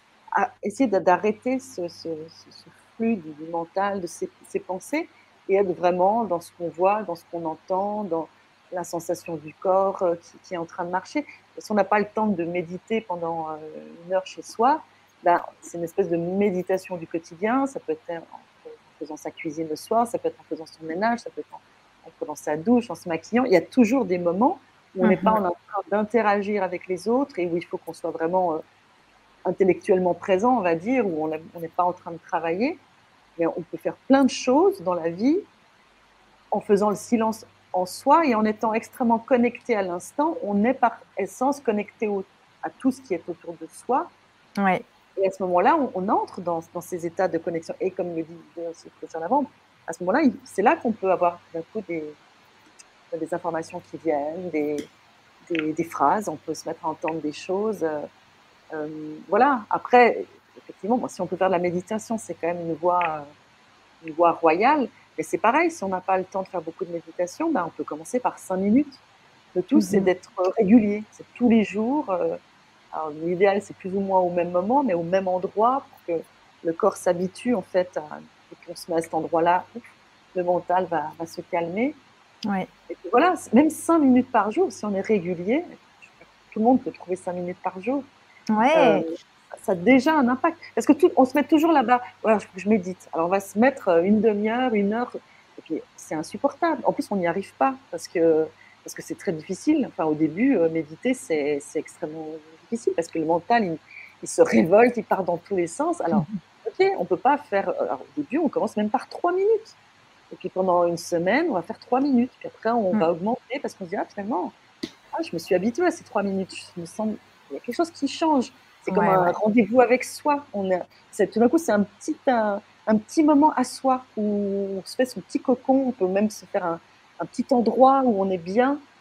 essayer d'arrêter ce, flux du, mental, de ses, pensées, et être vraiment dans ce qu'on voit, dans ce qu'on entend, dans la sensation du corps euh, qui, est en train de marcher. Si on n'a pas le temps de méditer pendant une heure chez soi, ben, c'est une espèce de méditation du quotidien. Ça peut être faisant sa cuisine le soir, ça peut être en faisant son ménage, ça peut être en, prenant sa douche, en se maquillant. Il y a toujours des moments où on n'est pas mhm. en train d'interagir avec les autres et où il faut qu'on soit vraiment euh, intellectuellement présent, on va dire, où on n'est pas en train de travailler. Mais on peut faire plein de choses dans la vie en faisant le silence en soi et en étant extrêmement connecté à l'instant. On est par essence connecté à tout ce qui est autour de soi. Ouais. Et à ce moment-là, on, entre dans, ces états de connexion. Et comme le dit aussi en avant, à ce moment-là, c'est là qu'on peut avoir d'un coup des, des informations qui viennent, des, des, phrases, on peut se mettre à entendre des choses. Euh, euh, voilà. Après, effectivement, si on peut faire de la méditation, c'est quand même une voie, une voie royale. Mais c'est pareil, si on n'a pas le temps de faire beaucoup de méditation, ben, on peut commencer par cinq minutes. Le tout, c'est mhm. d'être régulier. C'est tous les jours. Euh, l'idéal, c'est plus ou moins au même moment, mais au même endroit pour que le corps s'habitue en fait à, et qu'on se met à cet endroit-là, le mental va, se calmer. Ouais. Et voilà, même cinq minutes par jour, si on est régulier, tout le monde peut trouver cinq minutes par jour. Ouais. Euh, ça a déjà un impact. Parce que tout, on se met toujours là-bas. Voilà, je, je, médite. Alors on va se mettre euh, une demi-heure, une heure, et puis c'est insupportable. En plus, on n'y arrive pas parce que parce que c'est très difficile. Enfin, au début, euh, méditer, c'est extrêmement difficile parce que le mental, il, se révolte, il part dans tous les sens. Alors, mhm. ok, on peut pas faire. Alors, au début, on commence même par trois minutes. Et puis pendant une semaine, on va faire trois minutes. Puis après, on mhm. va augmenter parce qu'on se dit, ah, finalement, ah, je me suis habituée à ces trois minutes. Je me sens, il y a quelque chose qui change. C'est comme un rendez-vous avec soi. On est, tout d'un coup, c'est un petit, un, petit moment à soi où on se fait son petit cocon. On peut même se faire un, un petit endroit où on est bien.